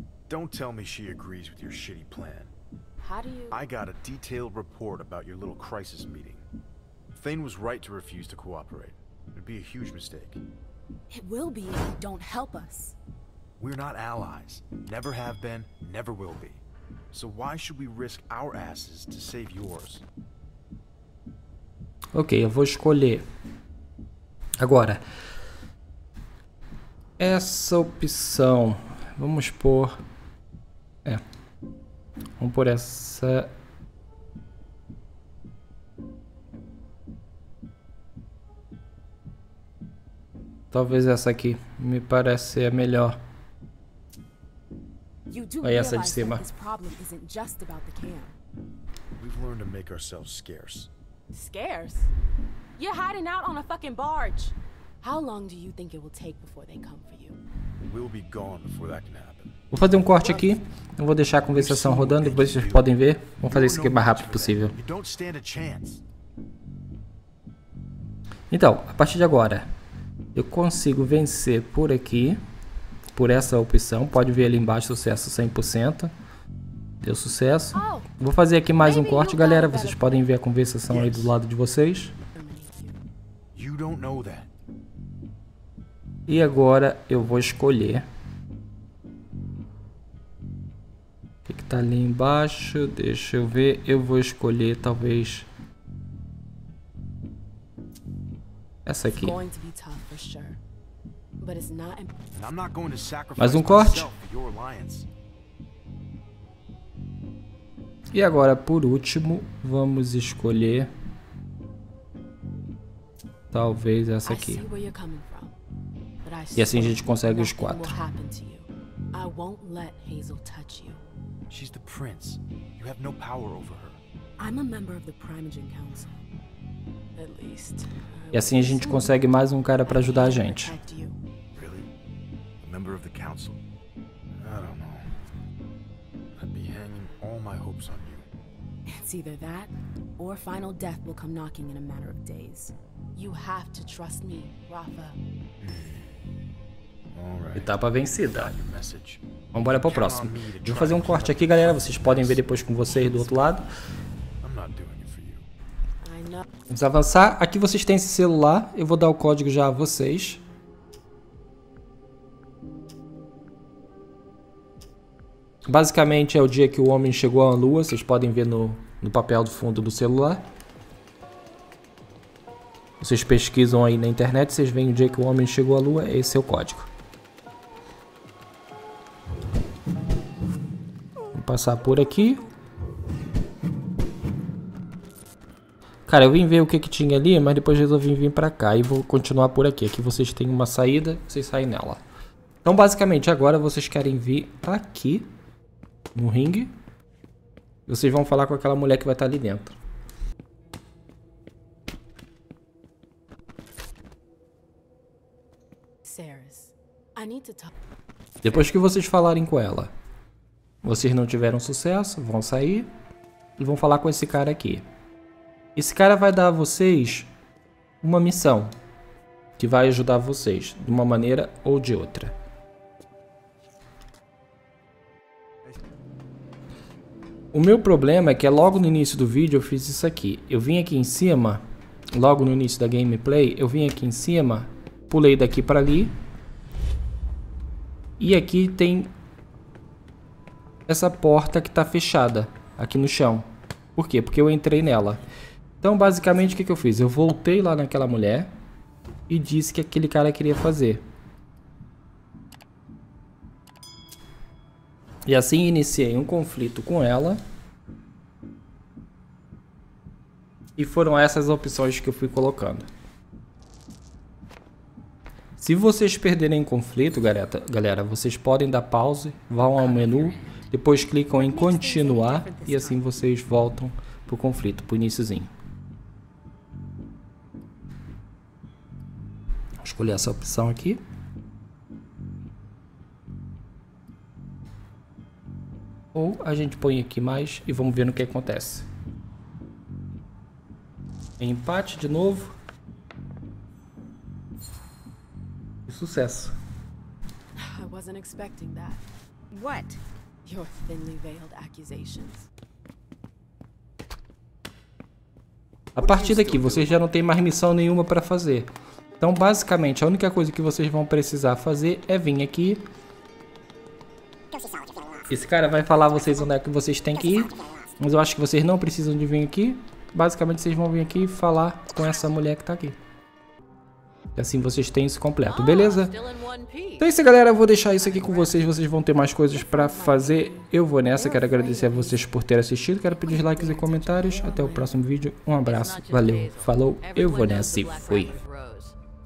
Don't tell me she agrees with your shitty plan. How do you... I got a detailed report about your little crisis meeting. Thane was right to refuse to cooperate. It'd be a huge mistake. It will be if you don't help us. We're not allies. Never have been, never will be. So why should we risk our asses to save yours? Ok, eu vou escolher. Agora, essa opção, vamos por, é, vamos por essa Talvez essa aqui me parece ser a melhor. Aí essa de cima. We've learned to make ourselves scarce. Scarce? You're hiding out on a fucking barge. How long do you think it will take before they come for you? We'll be gone before that can happen. Vou fazer um corte aqui. Eu vou deixar a conversação rodando, depois vocês podem ver. Vamos fazer isso aqui o mais rápido possível. Então, a partir de agora, eu consigo vencer por aqui, por essa opção. Pode ver ali embaixo, sucesso 100%. Deu sucesso. Vou fazer aqui mais um corte, galera. Vocês podem ver a conversação aí do lado de vocês. You don't know that. E agora eu vou escolher. O que, que tá ali embaixo? Deixa eu ver. Eu vou escolher talvez essa aqui. Mais um corte. myself for your alliance. E agora, por último, vamos escolher talvez essa I aqui. see where you're coming from. But I E assim a gente consegue os quatro. I won't let Hazel touch you. She's the prince. You have no power over her. I'm a member of the Primogen Council. At least. I E assim a gente consegue mais um cara para ajudar a can gente. It's either that or final death will come knocking in a matter of days. You have to trust me, Rafa. Right. Etapa vencida. Vamos embora pro próximo. Vou fazer um corte aqui, galera. Vocês podem ver depois com vocês do outro lado. Vamos avançar. Aqui vocês têm esse celular. Eu vou dar o código já a vocês. Basicamente é o dia que o homem chegou à lua. Vocês podem ver no, no papel do fundo do celular. Vocês pesquisam aí na internet, vocês veem o dia que o homem chegou à lua. Esse é o código. Vou passar por aqui. Cara, eu vim ver o que, que tinha ali, mas depois resolvi vir pra cá e vou continuar por aqui. Aqui vocês têm uma saída, vocês saem nela. Então, basicamente, agora vocês querem vir aqui no ringue. Vocês vão falar com aquela mulher que vai estar ali dentro. Depois que vocês falarem com ela, vocês não tiveram sucesso, vão sair e vão falar com esse cara aqui. Esse cara vai dar a vocês uma missão que vai ajudar vocês de uma maneira ou de outra. O meu problema é que logo no início do vídeo eu fiz isso aqui. Eu vim aqui em cima, logo no início da gameplay, eu vim aqui em cima, pulei daqui para ali e aqui tem essa porta que está fechada aqui no chão. Por quê? Porque eu entrei nela. Então, basicamente, o que, que eu fiz? Eu voltei lá naquela mulher e disse que aquele cara queria fazer. E assim iniciei um conflito com ela. E foram essas opções que eu fui colocando. Se vocês perderem em conflito, galera, galera, vocês podem dar pause, vão ao menu, depois clicam em continuar e assim vocês voltam pro conflito, pro iniciozinho. Vou escolher essa opção aqui. Ou a gente põe aqui mais e vamos ver no que acontece. Empate de novo. E sucesso. I wasn't expecting that. What? Your thinly veiled accusations. A partir daqui, vocês já não tem mais missão nenhuma para fazer. Então, basicamente, a única coisa que vocês vão precisar fazer é vir aqui. Esse cara vai falar a vocês onde é que vocês têm que ir. Mas eu acho que vocês não precisam de vir aqui. Basicamente, vocês vão vir aqui e falar com essa mulher que tá aqui. E assim vocês têm isso completo, beleza? One piece. Então é isso, galera. Eu vou deixar isso aqui com vocês. Vocês vão ter mais coisas pra fazer. Eu vou nessa. Quero agradecer a vocês por terem assistido. Quero pedir likes e comentários. Até o próximo vídeo. Um abraço. Valeu. Falou. Eu vou nessa e fui.